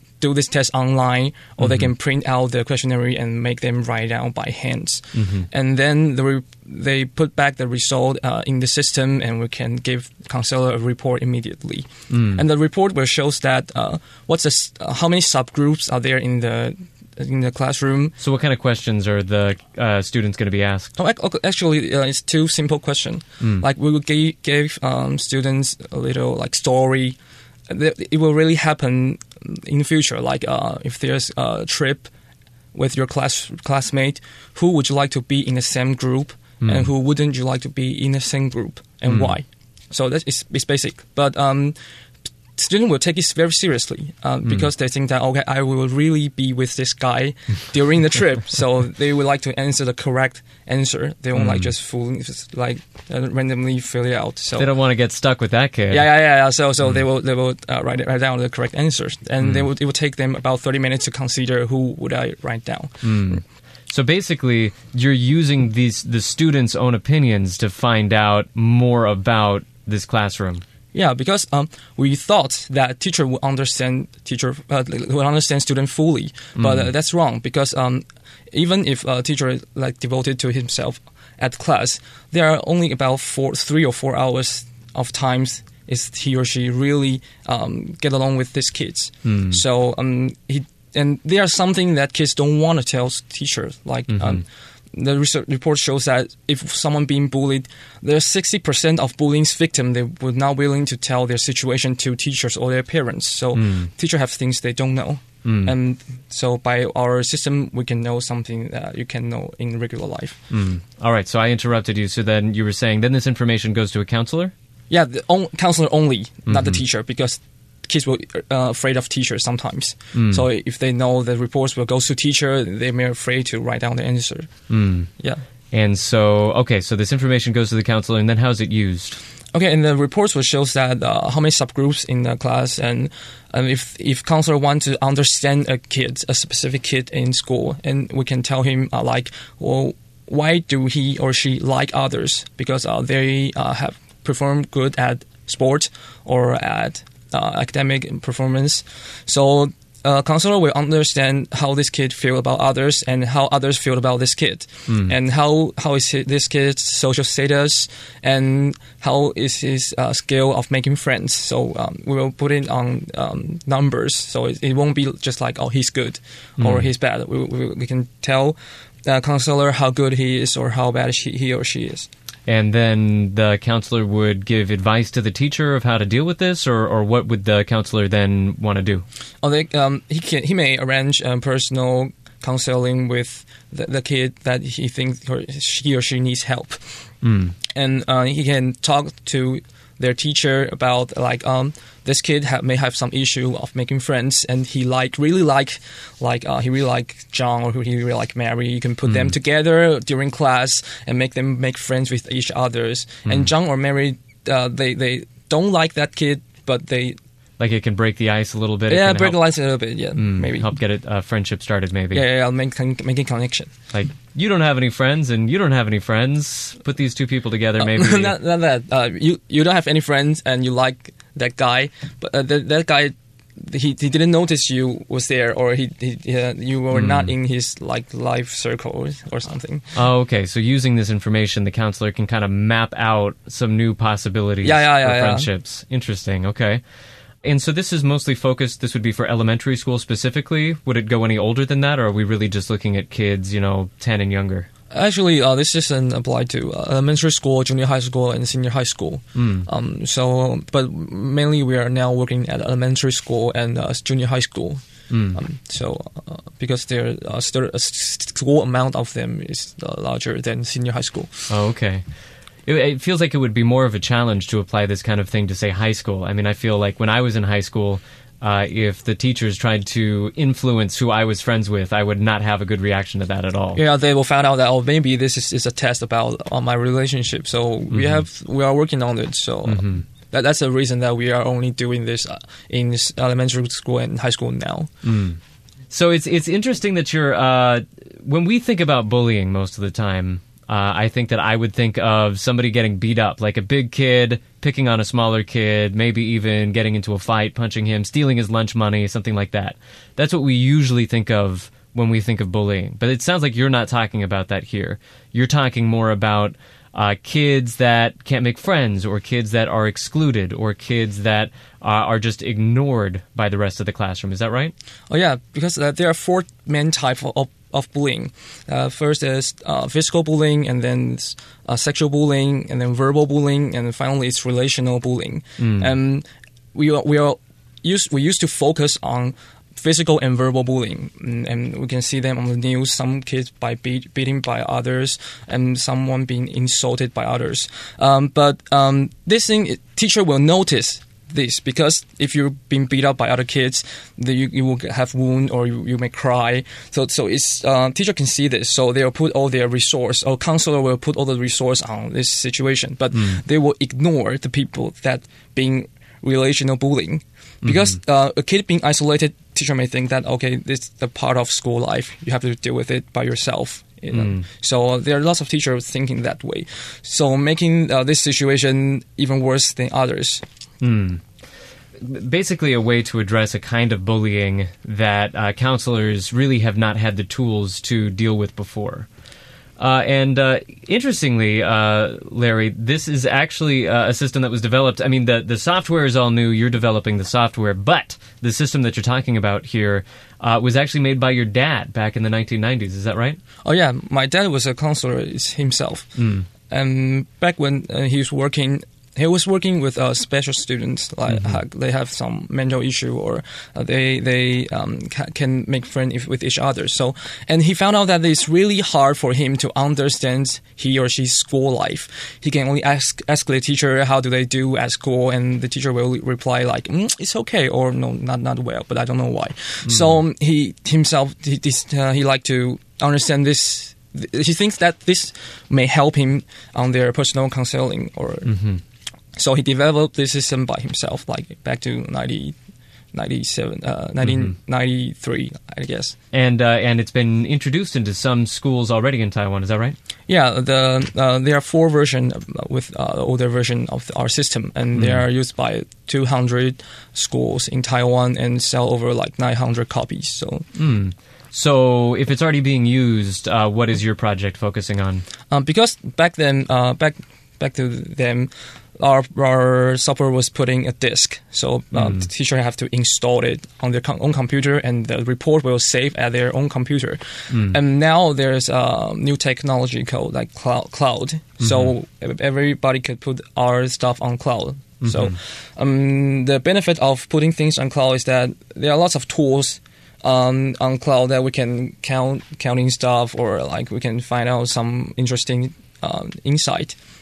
do this test online, or they can print out the questionnaire and make them write down by hands. And then the re- they put back the result uh, in the system, and we can give counselor a report immediately. And the report will shows that uh, what's the, uh, how many subgroups are there in the in the classroom. So, what kind of questions are the uh, students going to be asked? Oh, ac- ac- actually, uh, it's two simple question. Like we will give, give um, students a little like story. It will really happen in the future. Like uh, if there's a trip with your class classmate, who would you like to be in the same group, and who wouldn't you like to be in the same group, and why? So that is it's basic. But um, student will take it very seriously uh, because they think that okay, I will really be with this guy during the trip, so they would like to answer the correct answer. They don't like just fooling, just like uh, randomly fill it out. So They don't want to get stuck with that kid. yeah, yeah, yeah. So, so they will they will uh, write, it- write down the correct answers, and they will it will take them about thirty minutes to consider who would I write down. So basically, you're using these the students' own opinions to find out more about this classroom. Yeah, because um, we thought that teacher would understand teacher uh, would understand student fully, but uh, that's wrong because um, even if a teacher is like devoted to himself at class, there are only about four, three or four hours of times is he or she really um, get along with these kids. So um, he and there are something that kids don't want to tell teachers like. Um, the research report shows that if someone being bullied, there's 60% of bullying's victim they were not willing to tell their situation to teachers or their parents. So hmm. teacher have things they don't know. Hmm. And so by our system, we can know something that you can know in regular life. Hmm. All right, so I interrupted you. So then you were saying then this information goes to a counselor? Yeah, the on, counselor only, not the mm-hmm. teacher, because kids will uh, afraid of teachers sometimes. So if they know the reports will go to teacher, they may afraid to write down the answer. Yeah. And so, okay, so this information goes to the counselor, and then how's it used? Okay, and the reports will shows that uh, how many subgroups in the class, and um, if if counselor want to understand a kid, a specific kid in school, and we can tell him uh, like, well, why do he or she like others? Because uh, they uh, have performed good at sport or at academic performance. So uh, counselor will understand how this kid feel about others and how others feel about this kid, and how how is this kid's social status and how is his uh, skill of making friends. So um, we will put it on um, numbers, so it, it won't be just like oh he's good or he's bad. We, we, we can tell uh, counselor how good he is or how bad she, he or she is. And then the counselor would give advice to the teacher of how to deal with this, or, or what would the counselor then want to do? or they, um, he can he may arrange um, personal counseling with the, the kid that he thinks or he or she needs help, and uh, he can talk to their teacher about like um this kid ha- may have some issue of making friends and he like really like like uh, he really like John or he really like Mary. You can put them together during class and make them make friends with each others. And John or Mary uh, they they don't like that kid but they Like it can break the ice a little bit. yeah break the ice a little bit. Yeah maybe. help get a uh, friendship started, maybe. yeah, yeah, yeah make, making connection. Like you don't have any friends, and you don't have any friends. Put these two people together, maybe. not, not that uh, you you don't have any friends and you like that guy but uh, that, that guy he, he didn't notice you was there or he, he uh, you were not in his like life circle or something Oh, okay. So using this information, the counselor can kind of map out some new possibilities Yeah, yeah, yeah, for yeah. friendships. Interesting. Okay. And so this is mostly focused. This would be for elementary school specifically. Would it go any older than that, or are we really just looking at kids, you know, ten and younger? Actually, uh, this isn't applied to uh, elementary school, junior high school, and senior high school. Mm. Um, so, but mainly we are now working at elementary school and uh, junior high school. Mm. Um, so, uh, because there uh, still a school amount of them is uh, larger than senior high school. Oh, okay. It, it feels like it would be more of a challenge to apply this kind of thing to say high school. I mean, I feel like when I was in high school, uh, if the teachers tried to influence who I was friends with, I would not have a good reaction to that at all. Yeah, they will find out that oh maybe this is, is a test about on my relationship. So we have we are working on it. So Mhm. that's the reason that we are only doing this uh, in elementary school and high school now. Mm. So it's it's interesting that you're uh, when we think about bullying most of the time. Uh, I think that I would think of somebody getting beat up, like a big kid picking on a smaller kid, maybe even getting into a fight, punching him, stealing his lunch money, something like that. That's what we usually think of when we think of bullying. But it sounds like you're not talking about that here. You're talking more about uh, kids that can't make friends, or kids that are excluded, or kids that uh, are just ignored by the rest of the classroom. Is that right? Oh yeah, because uh, there are four main types of, of bullying. Uh, first is uh, physical bullying, and then uh, sexual bullying, and then verbal bullying, and finally it's relational bullying. And we are, we are used we used to focus on physical and verbal bullying, Mm, and we can see them on the news. Some kids by beat, beating by others, and someone being insulted by others. Um, but um, this thing, teacher will notice this because if you're being beat up by other kids, then you, you will have wound or you, you may cry. So so it's uh, teacher can see this, so they'll put all their resource or counselor will put all the resource on this situation, but they will ignore the people that being relational bullying because uh, a kid being isolated, teacher may think that okay, this is the part of school life. You have to deal with it by yourself. You know? So there are lots of teachers thinking that way. So making uh, this situation even worse than others. Hmm. Basically, a way to address a kind of bullying that uh, counselors really have not had the tools to deal with before. Uh, and uh, interestingly, uh, Larry, this is actually uh, a system that was developed. I mean, the, the software is all new. You're developing the software, but the system that you're talking about here uh, was actually made by your dad back in the 1990s. Is that right? Oh yeah, my dad was a counselor himself. And back when uh, he was working, he was working with uh, special students. Like ha- they have some mental issue, or uh, they they um, ca- can make friends if- with each other. So, and he found out that it's really hard for him to understand he or she's school life. He can only ask ask the teacher how do they do at school, and the teacher will reply like mm, it's okay or no not not well, but I don't know why. So um, he himself he this, uh, he like to understand this he thinks that this may help him on their personal counseling or so he developed this system by himself like back to 90 97 uh, 1993 i guess And uh, and it's been introduced into some schools already in Taiwan. Is that right? yeah the uh, there are four versions with uh, older version of our system and they are used by 200 schools in taiwan and sell over like 900 copies so Hmm. So, if it's already being used, uh, what is your project focusing on? um, because back then, uh, back back to them, our our software was putting a disk, so uh, the teacher have to install it on their com- own computer, and the report will save at their own computer. And now there's uh, new technology called like cloud, cloud. so everybody could put our stuff on cloud. So um, the benefit of putting things on cloud is that there are lots of tools um, on cloud that we can count counting stuff or like we can find out some interesting um, insight.